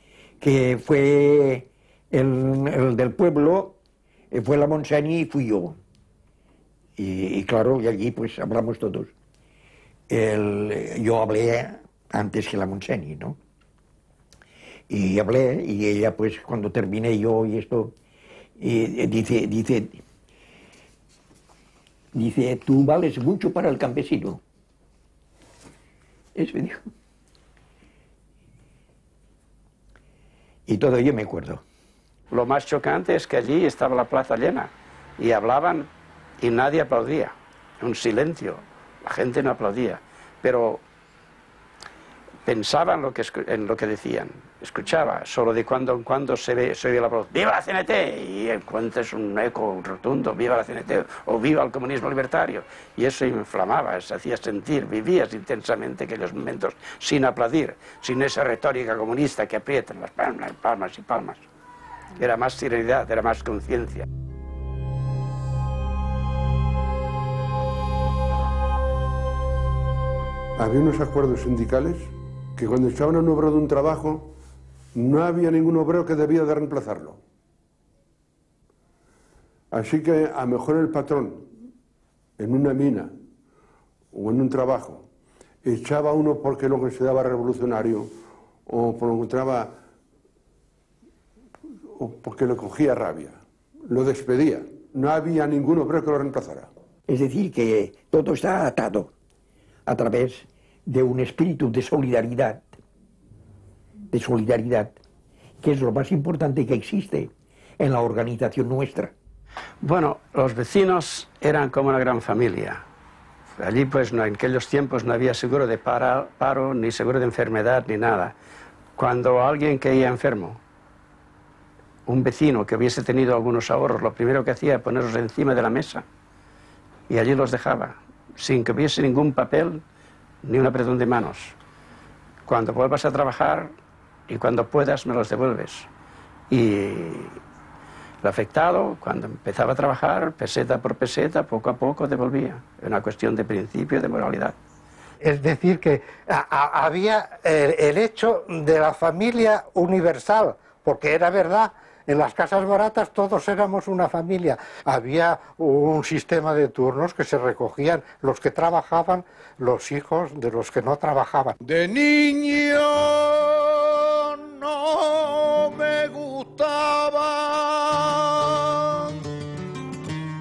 que fue el, del pueblo, eh, fue la Monseni y fui yo. Y, claro, y allí pues hablamos todos. yo hablé antes que la Monseni, ¿no? Y hablé, y ella pues cuando terminé yo y esto, y dice, dice, dice, tú vales mucho para el campesino. Eso dijo. Y todo ello me acuerdo. Lo más chocante es que allí estaba la plaza llena y hablaban y nadie aplaudía. Un silencio. La gente no aplaudía. Pero pensaba en lo que, en lo que decían, escuchaba, solo de cuando en cuando se, ve, se oía la voz, ¡Viva la CNT! Y encuentras un eco rotundo, ¡Viva la CNT! o ¡Viva el comunismo libertario! Y eso inflamaba, se hacía sentir, vivías intensamente aquellos momentos sin aplaudir, sin esa retórica comunista que aprietan las palmas, palmas y palmas. Era más serenidad, era más conciencia. Había unos acuerdos sindicales que cuando echaban a un obrero de un trabajo, no había ningún obrero que debía de reemplazarlo. Así que a lo mejor el patrón, en una mina o en un trabajo, echaba uno porque lo consideraba revolucionario o porque lo encontraba o porque le cogía rabia. Lo despedía. No había ningún obrero que lo reemplazara. Es decir, que todo está atado a través de un espíritu de solidaridad, de solidaridad, que es lo más importante que existe en la organización nuestra. Bueno, los vecinos eran como una gran familia. Allí, pues, en aquellos tiempos no había seguro de para- paro, ni seguro de enfermedad, ni nada. Cuando alguien caía enfermo, un vecino que hubiese tenido algunos ahorros, lo primero que hacía era ponerlos encima de la mesa y allí los dejaba, sin que hubiese ningún papel ni un apretón de manos. Cuando vuelvas a trabajar y cuando puedas me los devuelves. Y el afectado, cuando empezaba a trabajar, peseta por peseta, poco a poco devolvía. Era una cuestión de principio, de moralidad. Es decir, que a- a- había el, el hecho de la familia universal, porque era verdad, en las casas baratas todos éramos una familia. Había un sistema de turnos que se recogían los que trabajaban, los hijos de los que no trabajaban. De niño no me gustaban